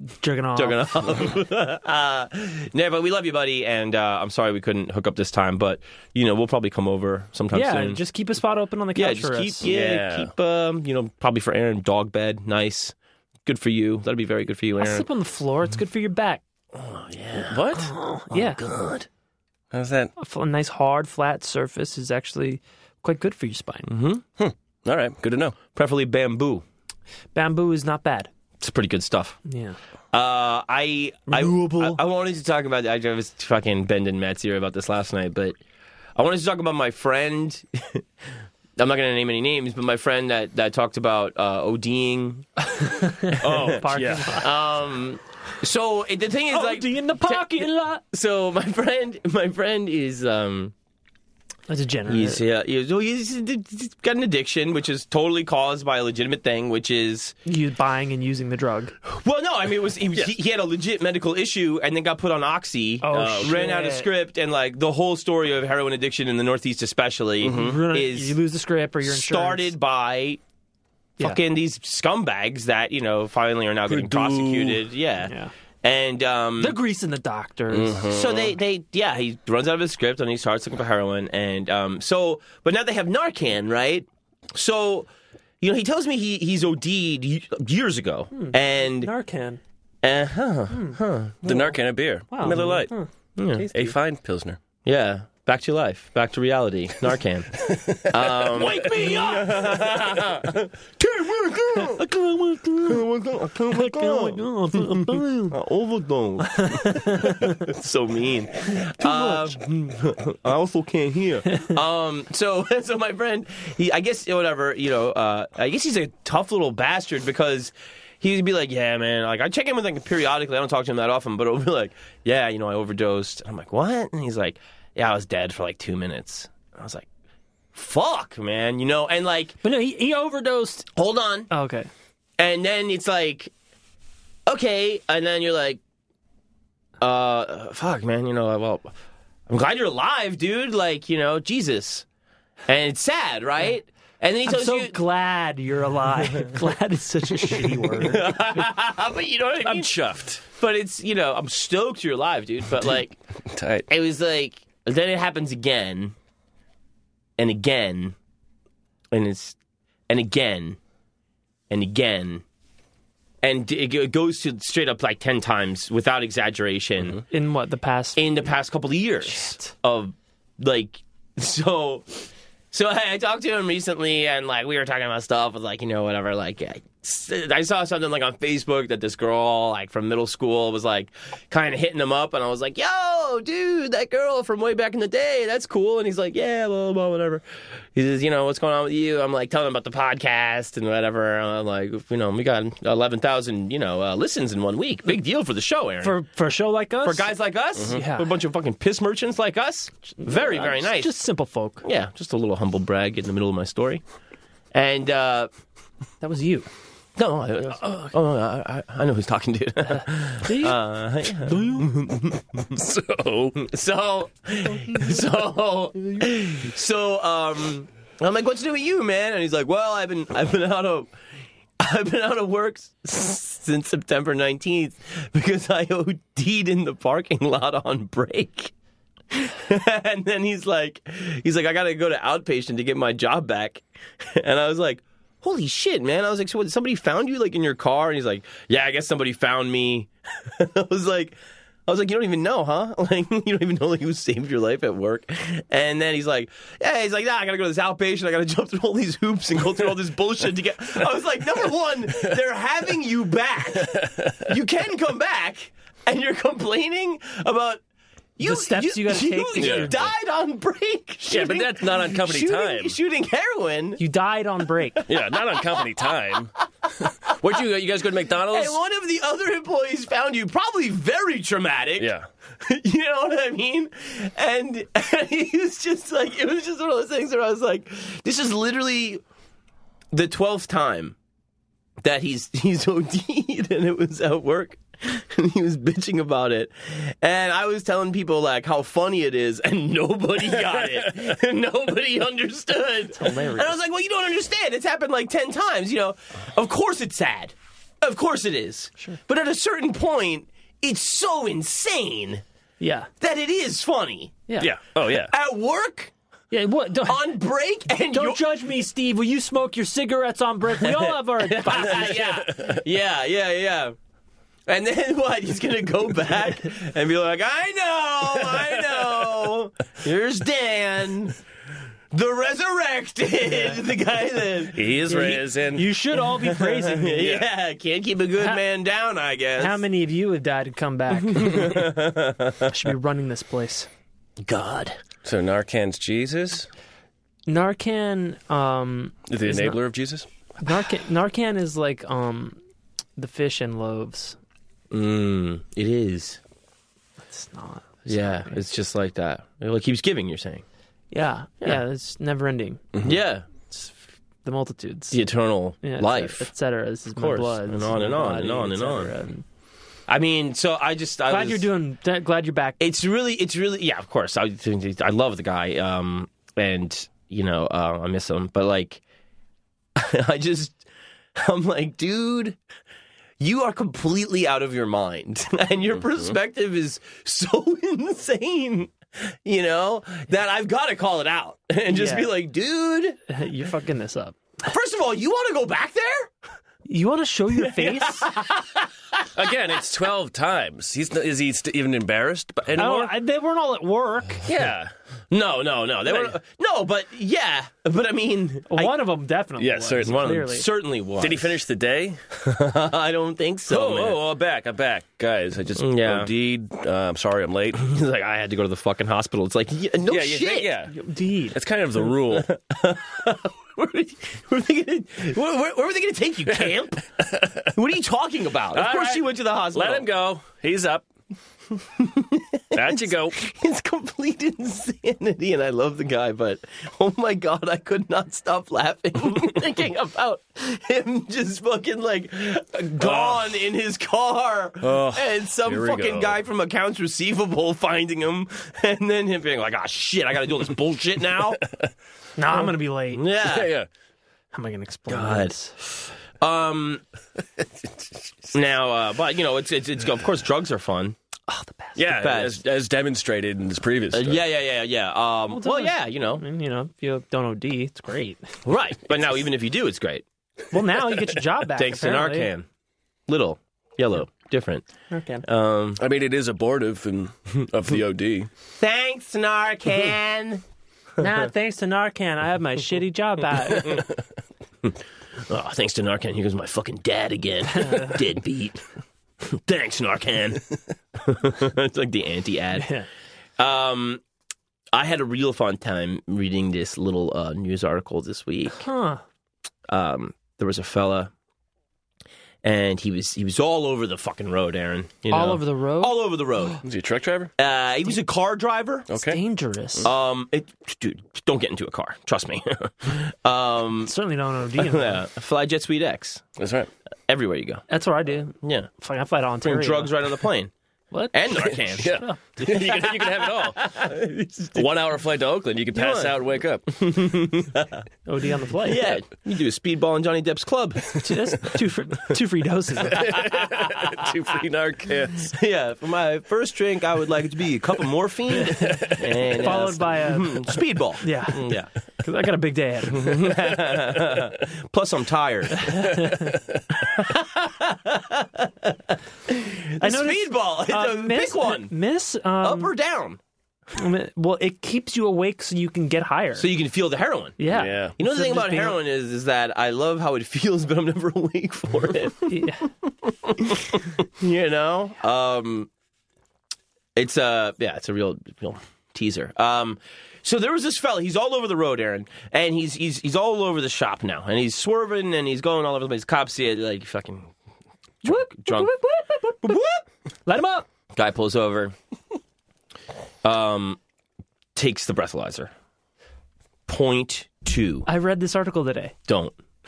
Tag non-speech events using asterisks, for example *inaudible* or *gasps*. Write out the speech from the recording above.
jerking off. Dug it up. *laughs* uh, no, but we love you, buddy, and uh, I'm sorry we couldn't hook up this time, but you know we'll probably come over sometime Yeah, soon. just keep a spot open on the couch yeah, for just keep us. yeah, keep um, you know probably for Aaron dog bed, nice, good for you. That'd be very good for you, I'll Aaron. sleep on the floor. It's good for your back. What? yeah. Good. How's that? a f- a nice hard flat surface is actually quite good for your spine. Mm-hmm. All right, good to know. Preferably bamboo. Bamboo is not bad. It's pretty good stuff. Yeah. Uh, I, I I I wanted to talk about. I was fucking bending Matt's ear about this last night, but I wanted to talk about my friend. *laughs* I'm not going to name any names, but my friend that that talked about uh, ODing. Oh, Parking yeah. lot. *laughs* So it, the thing is, like, OD Oh, in the parking lot. so *laughs* my friend, my friend is um. That's a generous. He's yeah, he's, oh, he's he's got an addiction, which is totally caused by a legitimate thing, which is You buying and using the drug. well, no, I mean it was he, he, he had a legit medical issue and then got put on oxy, uh, Oh, ran out of shit. script, and like the whole story of heroin addiction in the Northeast, especially, Ruin it- is Mm-hmm. you lose the script or your insurance. started by. Yeah. Fucking these scumbags that you know finally are now getting Purdue. prosecuted, yeah, Yeah. and um, The grease and the doctors. so Uh-huh. they, they, yeah, he runs out of his script and he starts looking for heroin. And um, so, but now they have Narcan, right? So, you know, he tells me he, he's OD'd y- years ago. Hmm. And, Narcan. uh huh, Hmm. The Narcan of Hmm. beer. Wow. Miller Lite. Huh. A fine Pilsner. yeah, back to life, back to reality, *laughs* Narcan. um, Wake *laughs* me up! *laughs* Oh, Overdose. so mean. Um, *laughs* I also can't hear. um, so, *laughs* so my friend, he, I guess whatever you know. Uh, I guess he's a tough little bastard because he'd be like, "Yeah, man." Like I check in with him periodically. I don't talk to him that often, but *laughs* it'll be like, "Yeah, you know, I overdosed." I'm like, "What?" And he's like, "Yeah, I was dead for like two minutes." I was like, "Fuck, man," you know, and like, But no, he, he overdosed. hold on, Oh, okay. and then it's like. okay, and then you're like, uh, fuck, man, you know, well, I'm glad you're alive, dude. Like, you know, Jesus, and it's sad, right? And then he I'm tells so you, glad you're *laughs* alive. glad is such a shitty *laughs* word. *laughs* but you know what I I'm mean. chuffed. But it's you know, I'm stoked you're alive, dude. But like, *laughs* Tight. it was like then it happens again, and again, and it's and again, and again, and it it goes to straight up like ten times without exaggeration Mm-hmm. In what the past? in the past couple of years Shit. of like *laughs* so so I, I talked to him recently and like we were talking about stuff with like you know whatever like I, I saw something like on Facebook that this girl like from middle school was like kind of hitting him up and I was like yo dude that girl from way back in the day that's cool and he's like yeah blah blah, blah whatever he says you know what's going on with you I'm like telling him about the podcast and whatever and I'm like you know we got eleven thousand you know uh, listens in one week big deal for the show Aaron for for a show like us, for guys like us, Mhm. Yeah. Mm-hmm. for a bunch of fucking piss merchants like us. Very, very Just- nice. Just simple folk. yeah, just a little humble brag in the middle of my story. And uh, That was you. no, I, oh, no, I, I- I know who's talking, dude. *laughs* uh, *laughs* So so, so, so, um, I'm like, what's new with you, man? And he's like, well, I've been, I've been out of, I've been out of work s- since September 19th because I OD'd in the parking lot on break. *laughs* and then he's like, he's like, I gotta go to outpatient to get my job back. *laughs* And I was like, holy shit, man. I was like, so what, somebody found you like in your car? And he's like, yeah, I guess somebody found me. *laughs* I was like, I was like, you don't even know, huh? *laughs* Like, you don't even know like who saved your life at work. And then he's like, yeah, he's like, nah, I gotta go to this outpatient. I gotta *laughs* jump through all these hoops and go through all this bullshit to get. I was like, number one, they're having you back. You can come back, and you're complaining about. You, steps you gotta take to You, get you your- died on break. yeah, but that's not on company shooting, time. Shooting heroin. You died on *laughs* break. Yeah, not on company *laughs* time. Where'd you go? You guys go to McDonald's? And one of the other employees found you probably very traumatic. yeah. *laughs* you know what I mean? And, *laughs* and he was just like, it was just one of those things where I was like, this is literally the twelfth time that he's *laughs* he's OD'd, and it was at work. *laughs* And he was bitching about it, and I was telling people like how funny it is, and *laughs* nobody got it, nobody *laughs* understood. hilarious. And I was like, "Well, you don't understand. It's happened like ten times. You know, of course it's sad, of course it is. Sure. But at a certain point, it's so insane Yeah. that it is funny Yeah. Yeah. Oh yeah. at work Yeah, What? Don't, on break and don't you're- judge me, Steve. Will you smoke your cigarettes on break? We all *laughs* have our. yeah, yeah, yeah, yeah. And then *laughs* what? He's gonna go back and be like, "I know, I know. Here's Dan, the resurrected, *laughs* the guy that." He is *laughs* risen. You should all be praising me. *laughs* Yeah. can't keep a good man down, I guess. How many of you have died and *laughs* come back? I should be running this place. God. so Narcan's Jesus, Narcan, um, the enabler of Jesus. Narcan, Narcan is like um, the fish and loaves. Mm, it is. It's not. Yeah, it's just like that. It keeps giving. You're saying. Yeah, yeah, it's never ending. Yeah, The multitudes, the eternal Yeah, et cetera, life. et cetera. This is my course, blood, and this is on my and on and body, on and et on. cetera. And I mean, so I just I Glad was- you're doing. Glad you're back. It's really, it's really, yeah. Of course, I I love the guy, um, and you know uh, I miss him, but like, *laughs* I just I'm like, dude, you are completely out of your mind, *laughs* and Mm-hmm. your perspective is so *laughs* insane. You know that I've got to call it out *laughs* and just Yeah. be like, dude. you're fucking this up. First of all, you want to go back there? You want to show *laughs* your face? Again, it's twelve times. He's is he st- even embarrassed b- anymore? oh, I, they weren't all at work. *laughs* yeah. No, no, no. They were no, but yeah, but I mean, I- One of them definitely. Yeah, was, certainly. One of them clearly. certainly was. Did he finish the day? *laughs* I don't think so. oh, man. oh, I'm back. I'm back, guys. I just Yeah. OD'd. Uh, I'm sorry, I'm late. He's like, I had to go to the fucking hospital. It's like, yeah, no *laughs* yeah, you shit. think- yeah. Indeed. That's kind of the *laughs* rule. *laughs* Where, where, are they gonna, where, where, where were they going to take you, *laughs* camp? what are you talking about? Of All course right. you went to the hospital. Let him go. He's up. That you go. *laughs* It's complete insanity, and I love the guy, but oh my god, I could not stop laughing *laughs* thinking about him just fucking like gone in his car, Ugh, and some here we fucking go. guy from accounts receivable finding him, *laughs* and then him being like, "Ah, shit, I gotta do all this bullshit *laughs* now." No, I'm gonna be late. How Yeah, yeah. am I gonna explain Mm. God. this? Um. now, uh, but you know, it's, it's it's of course drugs are fun. Yeah, best. as, as demonstrated in this previous. Uh, story. yeah, yeah, yeah, yeah. Um. Well, done. yeah, you know, I mean, you know, if you don't OD, it's great. right. But now, even if you do, it's great. Well, now you get your job back. Thanks apparently. to Narcan, little, yellow, different. Narcan. Um. I mean, it is abortive *laughs* and of the OD. Thanks, Narcan. nah, thanks to Narcan, I have my shitty *laughs* job back. oh, thanks to Narcan. Here goes my fucking dad again. Deadbeat. *laughs* thanks, Narcan. *laughs* it's like the anti-ad. Yeah. Um, I had a real fun time reading this little uh, news article this week. Huh. Um, there was a fella, and he was he was all over the fucking road, Aaron. You All know? over the road. all over the *gasps* road. Is he a truck driver? Uh, he was a car driver. It's Okay. dangerous. Um, it, dude, don't get into a car. Trust me. *laughs* um, Certainly don't OD. in that. yeah, fly Jet Suite X That's right. everywhere you go. That's what I do. Yeah, Fuck, I fly to Ontario. bring drugs right on the *laughs* plane What? and *laughs* Narcan. Yeah. *laughs* you, can, you can have it all. *laughs* A One hour flight to Oakland, you can pass Yeah. out and wake up. *laughs* OD on the flight. Yeah, you do a speedball in Johnny Depp's club. *laughs* Dude, that's two free, two free doses. Two free Narcans. yeah, for my first drink, I would like it to be a cup of *laughs* morphine, and, uh, followed by a speedball. *laughs* yeah. yeah. 'Cause I got a big day ahead. Mm-hmm. of me. Plus, I'm tired. I noticed, speedball. It's uh, a miss, big one. Miss, Up um, or down, well, it keeps you awake so you can get higher. so you can feel the heroin. yeah. Yeah. You know the Instead thing of just about being- heroin is, is that I love how it *laughs* feels, but I'm never awake for *laughs* it. *laughs* Yeah. you know, um, it's a yeah, it's a real, real teaser. Um, so there was this fella. He's all over the road, Aaron, and he's he's he's all over the shop now, and he's swerving and he's going all over the place. Cops see it, like fucking drunk. *laughs* drunk. Light him up. Guy pulls over, um, takes the breathalyzer. Point two. I read this article today. Don't.